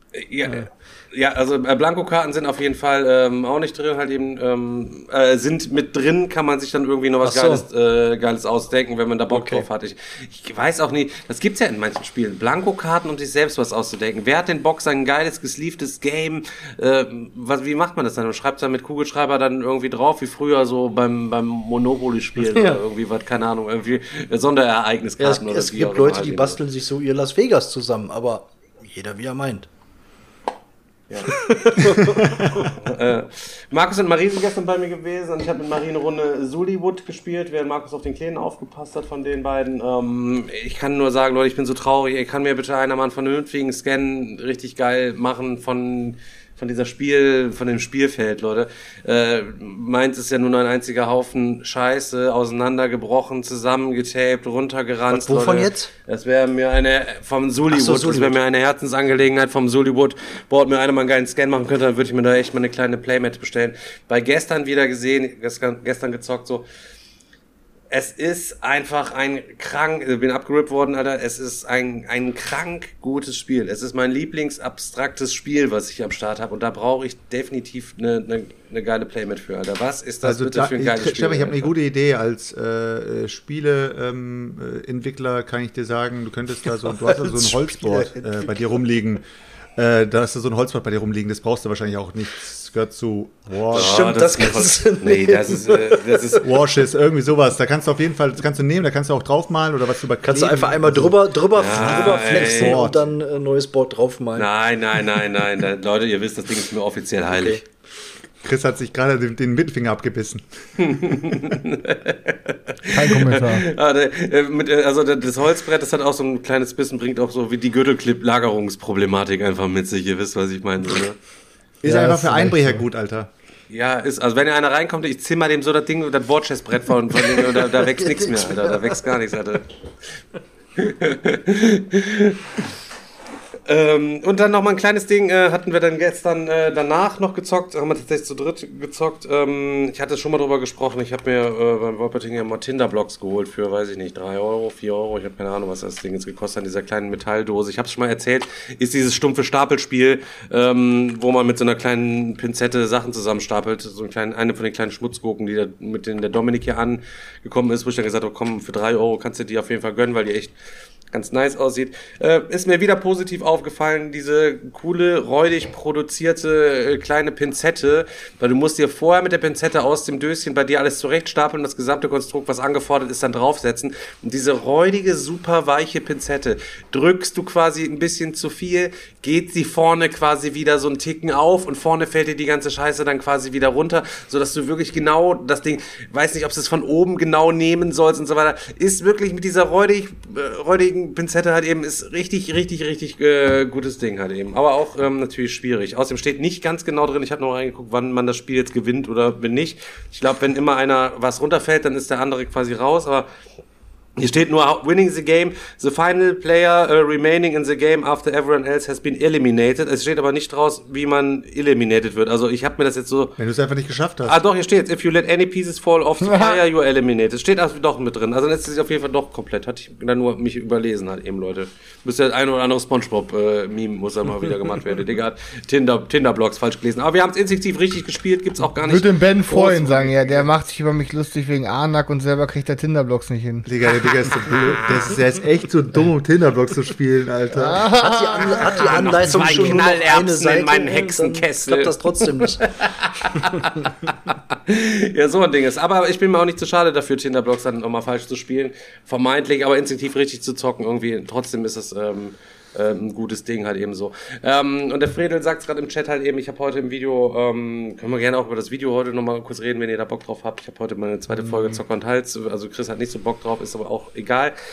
Ja, ja, also äh, Blankokarten sind auf jeden Fall ähm, auch nicht drin, halt eben ähm, äh, sind mit drin, kann man sich dann irgendwie noch was Ach Geiles, so. äh, Geiles ausdenken, wenn man da Bock Okay. drauf hat. Ich, ich weiß auch nicht, das gibt's ja in manchen Spielen, Blankokarten, um sich selbst was auszudenken. Wer hat den Bock, sein geiles, gesleeftes Game, äh, was, wie macht man das dann? Man schreibt dann mit Kugelschreiber dann irgendwie drauf, wie früher so beim, beim Monopoly-Spielen Ja. oder irgendwie was, keine Ahnung, irgendwie Ja, Sonderereigniskarten es oder es gibt Leute, die halt basteln sich so ihr Las Vegas zusammen, aber jeder wie er meint. Äh, Markus und Marie sind gestern bei mir gewesen und ich habe mit Marie eine Runde Suliwood gespielt, während Markus auf den Kleinen aufgepasst hat von den beiden. Ähm, ich kann nur sagen, Leute, ich bin so traurig. Ey, kann mir bitte einer mal einen vernünftigen Scan richtig geil machen von von dieser Spiel, von dem Spielfeld, Leute. Äh, meins ist ja nur ein einziger Haufen Scheiße, auseinandergebrochen, zusammengetaped, runtergeranzt. Was, wovon Leute. jetzt? Das wäre mir eine vom Suliwood, Ach so, das wäre mir eine Herzensangelegenheit vom Suliwood. Boah, mir einer mal einen geilen Scan machen könnte, dann würde ich mir da echt mal eine kleine Playmat bestellen. Bei gestern wieder gesehen, gestern, gestern gezockt so. Es ist einfach ein krank, ich bin abgerippt worden, Alter. Es ist ein, ein krank gutes Spiel. Es ist mein Lieblingsabstraktes Spiel, was ich am Start habe. Und da brauche ich definitiv eine, eine, eine geile Playmat für, Alter. Was ist das Also, bitte da, für ein geiles Spiel? Stefan, ich habe eine gute Idee. Als äh, Spieleentwickler ähm, äh, kann ich dir sagen, du könntest da so, du hast da so ein Holzboard äh, bei dir rumliegen. Äh, da hast du so ein Holzboard bei dir rumliegen, das brauchst du wahrscheinlich auch nicht. Das gehört zu War, Stimmt, das ist kannst du Nee, das ist, äh, das ist Warshiz, irgendwie sowas. Da kannst du auf jeden Fall, das kannst du nehmen, da kannst du auch draufmalen oder was du überkleben. Kannst du einfach einmal drüber, drüber, Ja, drüber flexen ey. und dann ein neues Board draufmalen. Nein, nein, nein, nein. Da, Leute, ihr wisst, das Ding ist mir offiziell heilig. Chris hat sich gerade den, den Mittelfinger abgebissen. Kein Kommentar. Ah, der, äh, mit, äh, also das Holzbrett, das hat auch so ein kleines bisschen, bringt auch so wie die Gürtelclip-Lagerungsproblematik einfach mit sich. Ihr wisst, was ich meine. So, ne? Ist Ja, einfach für Einbrecher so. gut, Alter. Ja, ist, also wenn einer reinkommt, ich zimmer dem so das Ding, das Wortchestbrett von, von dem, und da, da wächst nichts mehr, Alter. Da wächst gar nichts, Alter. Ähm, und dann noch mal ein kleines Ding äh, hatten wir dann gestern äh, danach noch gezockt, haben wir tatsächlich zu dritt gezockt. Ähm, ich hatte schon mal drüber gesprochen, ich habe mir äh, beim Wolperting ja mal Tinder-Blocks geholt für, weiß ich nicht, 3 Euro, 4 Euro, ich habe keine Ahnung, was das Ding jetzt gekostet hat, dieser kleinen Metalldose. Ich habe es schon mal erzählt, ist dieses stumpfe Stapelspiel, ähm, wo man mit so einer kleinen Pinzette Sachen zusammenstapelt, so ein kleinen, eine von den kleinen Schmutzgurken, die da, mit denen der Dominik hier angekommen ist, wo ich dann gesagt habe, komm, für 3 Euro kannst du die auf jeden Fall gönnen, weil die echt ganz nice aussieht. Äh, ist mir wieder positiv aufgefallen, diese coole, räudig produzierte äh, kleine Pinzette, weil du musst dir vorher mit der Pinzette aus dem Döschen bei dir alles zurechtstapeln und das gesamte Konstrukt, was angefordert ist, dann draufsetzen. Und diese räudige, super weiche Pinzette, drückst du quasi ein bisschen zu viel, geht sie vorne quasi wieder so einen Ticken auf und vorne fällt dir die ganze Scheiße dann quasi wieder runter, sodass du wirklich genau das Ding, weiß nicht, ob es von oben genau nehmen sollst und so weiter, ist wirklich mit dieser räudig, äh, räudigen Pinzette halt eben, ist richtig, richtig, richtig äh, gutes Ding halt eben. Aber auch ähm, natürlich schwierig. Außerdem steht nicht ganz genau drin, ich habe noch reingeguckt, wann man das Spiel jetzt gewinnt oder wenn nicht. Ich glaube, wenn immer einer was runterfällt, dann ist der andere quasi raus, aber hier steht nur winning the game, the final player uh, remaining in the game after everyone else has been eliminated. Es steht aber nicht draus, wie man eliminated wird. Also ich habe mir das jetzt so Wenn du es einfach nicht geschafft hast. Ah, doch, hier steht if you let any pieces fall off the fire, you are eliminated. Steht also doch mit drin. Also letztes auf jeden Fall doch komplett. Hatte ich dann nur mich überlesen halt eben, Leute. Müsste das ein oder andere Spongebob-Meme muss da mal wieder gemacht werden. Digga hat Tinder, Tinder-Blogs falsch gelesen. Aber wir haben es instinktiv richtig gespielt, gibt's auch gar nicht. Würde den Ben freuen, sagen, ja, der macht sich über mich lustig wegen Anak und selber kriegt der Tinderblocks nicht hin. Digga, Digga ist so blöd. Der ist, der ist echt zu dumm, um Tinderblocks zu spielen, Alter. Hat die, An hat die Anleitung zwei schon nur noch eine Knallerbsen in meinen dann Hexenkessel. Klappt das trotzdem nicht. Ja, so ein Ding ist. Aber ich bin mir auch nicht zu schade dafür, Tinderblocks dann nochmal falsch zu spielen. Vermeintlich, aber instinktiv richtig zu zocken. Irgendwie, trotzdem ist es ähm, äh, ein gutes Ding halt eben so. Ähm, und der Fredel sagt gerade im Chat halt eben, ich habe heute im Video, ähm, können wir gerne auch über das Video heute nochmal kurz reden, wenn ihr da Bock drauf habt. Ich habe heute meine zweite Folge Zocker und Hals. Also Chris hat nicht so Bock drauf, ist aber auch egal.